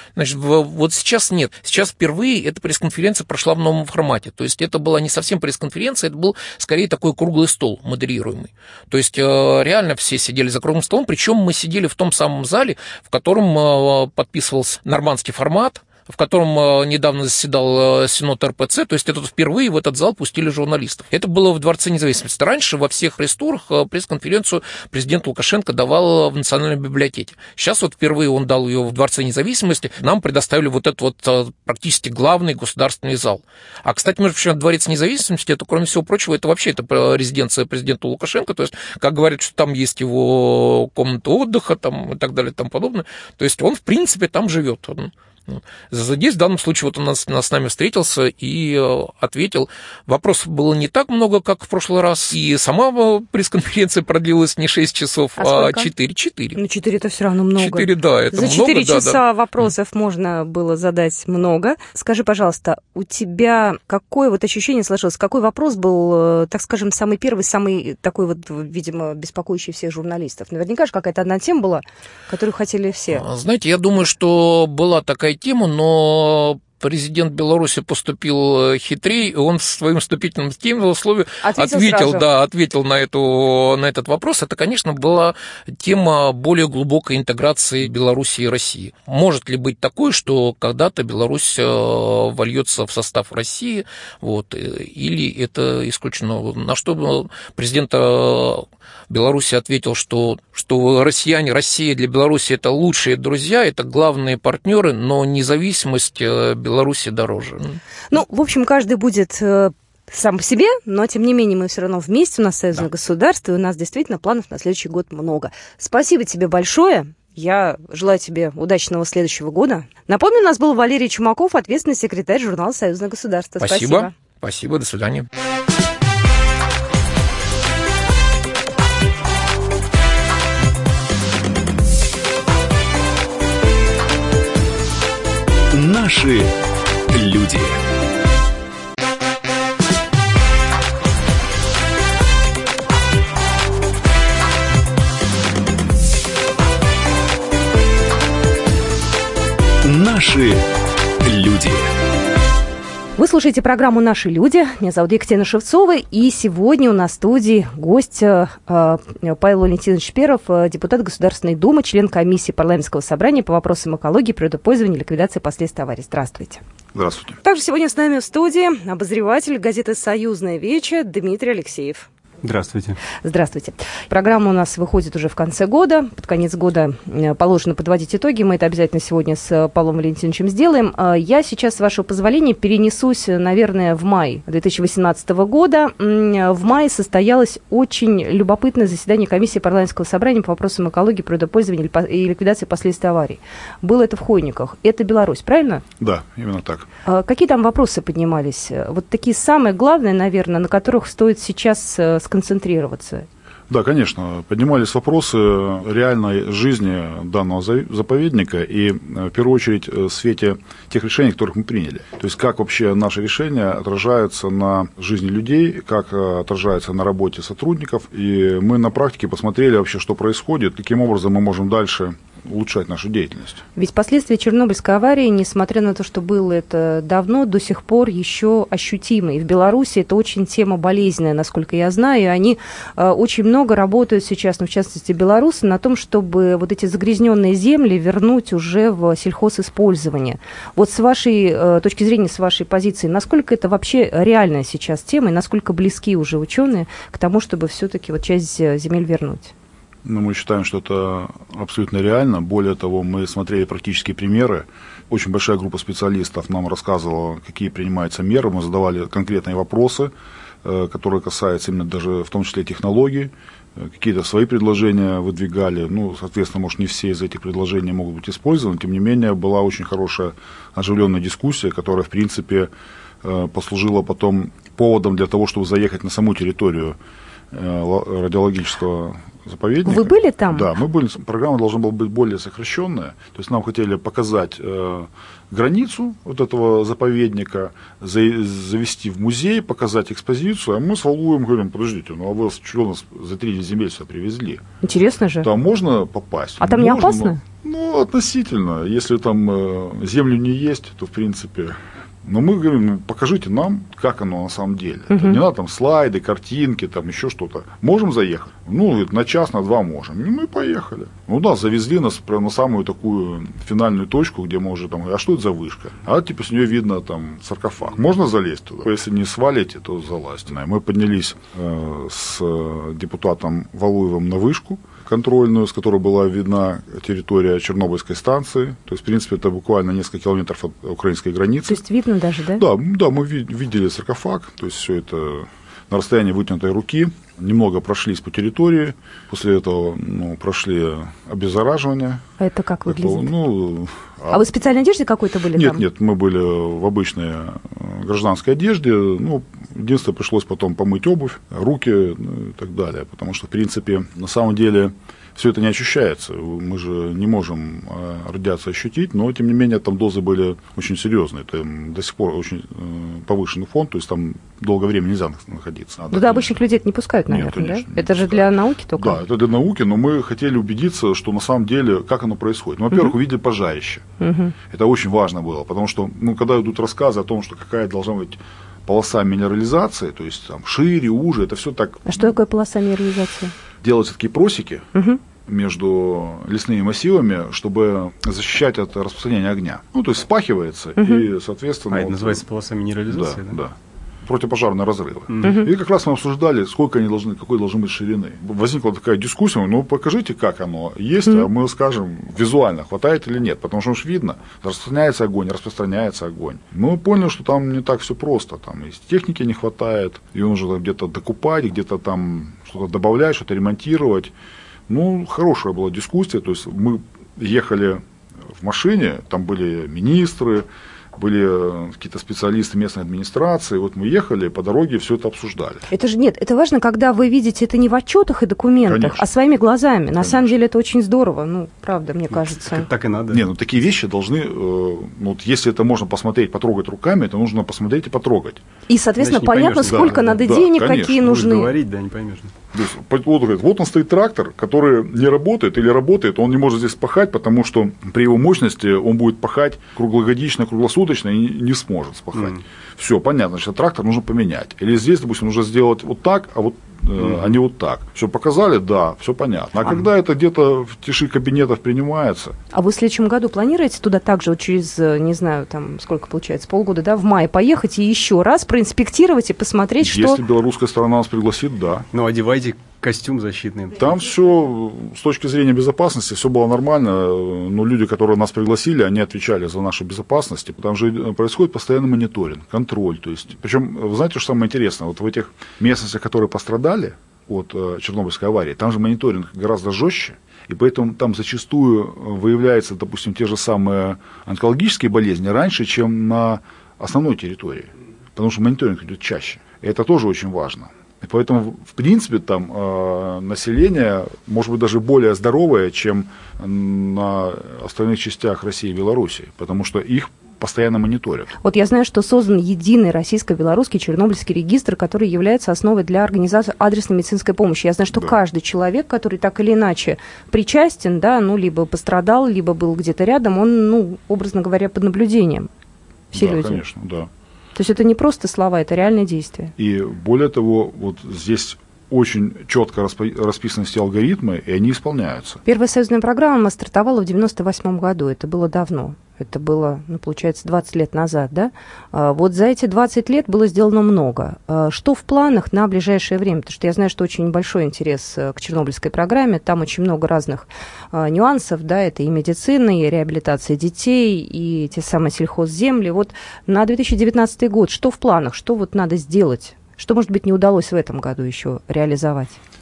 Значит, вот сейчас нет. Сейчас впервые эта пресс-конференция прошла в новом формате. То есть это была не совсем пресс-конференция, это был скорее такой круглый стол модерируемый. То есть э, реально все сидели за круглым столом, причем мы сидели в том самом зале, в котором э, подписывался нормандский формат, в котором э, недавно заседал э, Синод РПЦ, то есть это впервые в этот зал пустили журналистов. Это было в Дворце независимости. Раньше во всех пресс-турах э, пресс-конференцию президент Лукашенко давал в Национальной библиотеке. Сейчас вот впервые он дал ее в Дворце независимости. Нам предоставили вот этот вот практически главный государственный зал. А, кстати, между прочим, Дворец независимости, это, кроме всего прочего, это вообще это резиденция президента Лукашенко. То есть, как говорят, что там есть его комната отдыха там, и так далее и тому подобное. То есть он, в принципе, там живет. Здесь в данном случае вот он нас, нас с нами встретился и э, ответил. Вопросов было не так много, как в прошлый раз. И сама э, пресс-конференция продлилась не 6 часов, А а сколько? 4. 4. Ну, четыре это все равно много. 4, да, это За много, четыре да, часа да. вопросов можно было задать много. Скажи, пожалуйста, у тебя какое вот ощущение сложилось? Какой вопрос был, э, так скажем, самый первый, самый такой вот, видимо, беспокоящий всех журналистов? Наверняка же какая-то одна тема была, которую хотели все. А, Знаете, я думаю, что была такая тема, но президент Беларуси поступил э, хитрее, и он в своем вступительном слове ответил, ответил да, ответил на, эту, на этот вопрос. Это, конечно, была тема более глубокой интеграции Беларуси и России. Может ли быть такое, что когда-то Беларусь э, вольется в состав России, вот, э, или это исключено? На что президент Беларуси ответил, что, что россияне, Россия для Беларуси это лучшие друзья, это главные партнеры, но независимость Беларуси дороже. Ну, в общем, каждый будет э, сам по себе, но тем не менее мы все равно вместе, у нас союзное да. государство, и у нас действительно планов на следующий год много. Спасибо тебе большое. Я желаю тебе удачного следующего года. Напомню, у нас был Валерий Чумаков, ответственный секретарь журнала «Союзное государство». Спасибо. Спасибо. Спасибо. До свидания. Наши люди. Наши люди. Вы слушаете программу «Наши люди». Меня зовут Екатерина Шевцова. И сегодня у нас в студии гость э, э Павел Валентинович Перов, э, депутат Государственной Думы, член комиссии парламентского собрания по вопросам экологии, природопользования ликвидации последствий аварий. Здравствуйте. Здравствуйте. Также сегодня с нами в студии обозреватель газеты «Союзная веча» Дмитрий Алексеев. Здравствуйте. Здравствуйте. Программа у нас выходит уже в конце года. Под конец года э, положено подводить итоги. Мы это обязательно сегодня с Павлом Валентиновичем сделаем. А я сейчас, с вашего позволения, перенесусь, наверное, в май 2018 года. В мае состоялось очень любопытное заседание комиссии парламентского собрания по вопросам экологии, природопользования и ликвидации последствий аварий. Было это в Хойниках. Это Беларусь, правильно? Да, именно так. Какие там вопросы поднимались? Вот такие самые главные, наверное, на которых стоит сейчас э, сконцентрироваться? Да, конечно. Поднимались вопросы реальной жизни данного заповедника и, в первую очередь, в свете тех решений, которых мы приняли. То есть, как вообще наши решения отражаются на жизни людей, как отражаются на работе сотрудников. И мы на практике посмотрели вообще, что происходит, каким образом мы можем дальше улучшать нашу деятельность. Ведь последствия Чернобыльской аварии, несмотря на то, что было это давно, до сих пор еще ощутимы. И в Беларуси это очень тема болезненная, насколько я знаю. И они э, очень много работают сейчас, ну, в частности, белорусы, на том, чтобы вот эти загрязненные земли вернуть уже в сельхозиспользование. Вот с вашей э, точки зрения, с вашей позиции, насколько это вообще реальная сейчас тема, и насколько близки уже ученые к тому, чтобы все-таки вот часть земель вернуть? Но мы считаем, что это абсолютно реально. Более того, мы смотрели практические примеры. Очень большая группа специалистов нам рассказывала, какие принимаются меры. Мы задавали конкретные вопросы, э, которые касаются именно даже в том числе технологий. Э, какие-то свои предложения выдвигали. Ну, соответственно, может, не все из этих предложений могут быть использованы. Тем не менее, была очень хорошая оживленная дискуссия, которая, в принципе, э, послужила потом поводом для того, чтобы заехать на саму территорию радиологического заповедника. Вы были там? Да, мы были. Программа должна была быть более сокращенная. То есть нам хотели показать э, границу вот этого заповедника, за, завести в музей, показать экспозицию, а мы с Валуем говорим, подождите, ну а вы что нас за три земель сюда привезли? Интересно же. Там можно попасть? А там можно, не опасно? Ну, относительно. Если там э, землю не есть, то в принципе но мы говорим, ну, покажите нам, как оно на самом деле. Угу. Не надо там слайды, картинки, там еще что-то. Можем заехать? Ну, на час, на два можем. И мы поехали. Ну да, завезли нас прямо на самую такую финальную точку, где мы уже там, а что это за вышка? А типа с нее видно там саркофаг. Можно залезть туда? Если не свалите, то залазьте. Мы поднялись э, с депутатом Валуевым на вышку контрольную, с которой была видна территория Чернобыльской станции. То есть, в принципе, это буквально несколько километров от украинской границы. То есть видно даже, да? Да, да мы видели саркофаг, то есть все это на расстоянии вытянутой руки. Немного прошлись по территории, после этого ну, прошли обеззараживание. А это как выглядит? Это, ну, а... а вы в специальной одежде какой-то были нет, там? Нет, мы были в обычной э, гражданской одежде. Ну, единственное, пришлось потом помыть обувь, руки ну, и так далее. Потому что, в принципе, на самом деле все это не ощущается. Мы же не можем э, радиацию ощутить, но, тем не менее, там дозы были очень серьезные. Это до сих пор очень э, повышенный фон, то есть там долгое время нельзя находиться. Надо, Туда обычных людей не пускают, наверное, Нет, конечно, да? Это же для науки только? Да, это для науки, но мы хотели убедиться, что на самом деле, как оно происходит. Ну, во-первых, угу. увидели пожарище. Угу. Это очень важно было, потому что, ну, когда идут рассказы о том, что какая должна быть полоса минерализации, то есть там шире, уже, это все так. А что такое полоса минерализации? Делаются такие просеки угу. между лесными массивами, чтобы защищать от распространения огня. Ну, то есть спахивается, угу. и, соответственно. А это называется полоса минерализации, да? Да. да противопожарные разрывы. Угу. И как раз мы обсуждали, сколько они должны, какой должны быть ширины. Возникла такая дискуссия, ну покажите, как оно есть, угу. а мы скажем визуально, хватает или нет, потому что уж видно, распространяется огонь, распространяется огонь. Мы поняли, что там не так все просто, там и техники не хватает, ее нужно где-то докупать, где-то там что-то добавлять, что-то ремонтировать. Ну, хорошая была дискуссия, то есть мы ехали в машине, там были министры, были э, какие-то специалисты местной администрации. Вот мы ехали, по дороге все это обсуждали. Это же нет, это важно, когда вы видите это не в отчетах и документах, Конечно. а своими глазами. Конечно. На самом деле это очень здорово, ну, правда, мне кажется. Так, так и надо. Не, ну такие вещи должны, э, ну, вот если это можно посмотреть, потрогать руками, то нужно посмотреть и потрогать. И, соответственно, Значит, понятно, поймешь, сколько да, надо да, денег, конечно. какие нужны. говорить, да, не поймешь. Вот, говорит, вот он стоит трактор, который не работает или работает, он не может здесь пахать, потому что при его мощности он будет пахать круглогодично, круглосуточно и не сможет спахать. Mm. Все, понятно, значит, трактор нужно поменять. Или здесь, допустим, нужно сделать вот так, а вот mm. а не вот так. Все показали, да, все понятно. А, а когда это где-то в тиши кабинетов принимается. А вы в следующем году планируете туда также вот через, э, не знаю, там сколько получается, полгода, да, в мае поехать и еще раз проинспектировать и посмотреть, Если что. Если белорусская сторона нас пригласит, да. Ну, одевайте костюм защитный. Там все с точки зрения безопасности все было нормально. Но люди, которые нас пригласили, они отвечали за нашу безопасность. Там же происходит постоянный мониторинг, контроль. То есть, причем, вы знаете, что самое интересное? Вот в этих местностях, которые пострадали от э, Чернобыльской аварии, там же мониторинг гораздо жестче. И поэтому там зачастую выявляются, допустим, те же самые онкологические болезни раньше, чем на основной территории. Потому что мониторинг идет чаще. И это тоже очень важно. И поэтому, в принципе, там э, население может быть даже более здоровое, чем на остальных частях России и Беларуси, потому что их постоянно мониторят. Вот я знаю, что создан единый российско-белорусский чернобыльский регистр, который является основой для организации адресной медицинской помощи. Я знаю, что да. каждый человек, который так или иначе причастен, да, ну, либо пострадал, либо был где-то рядом, он, ну, образно говоря, под наблюдением. Все да, люди. конечно, да. То есть это не просто слова, это реальное действие. И более того, вот здесь очень четко расписаны все алгоритмы, и они исполняются. Первая союзная программа стартовала в 1998 году, это было давно. Это было, ну, получается, 20 лет назад, да? А, вот за эти 20 лет было сделано много. А, что в планах на ближайшее время? Потому что я знаю, что очень большой интерес э, к Чернобыльской программе. Там очень много разных а, нюансов, да, это и медицина, и реабилитация детей, и те самые сельхозземли. Вот на 2019 год что в планах? Что вот надо сделать? Что, может быть, не удалось в этом году еще реализовать?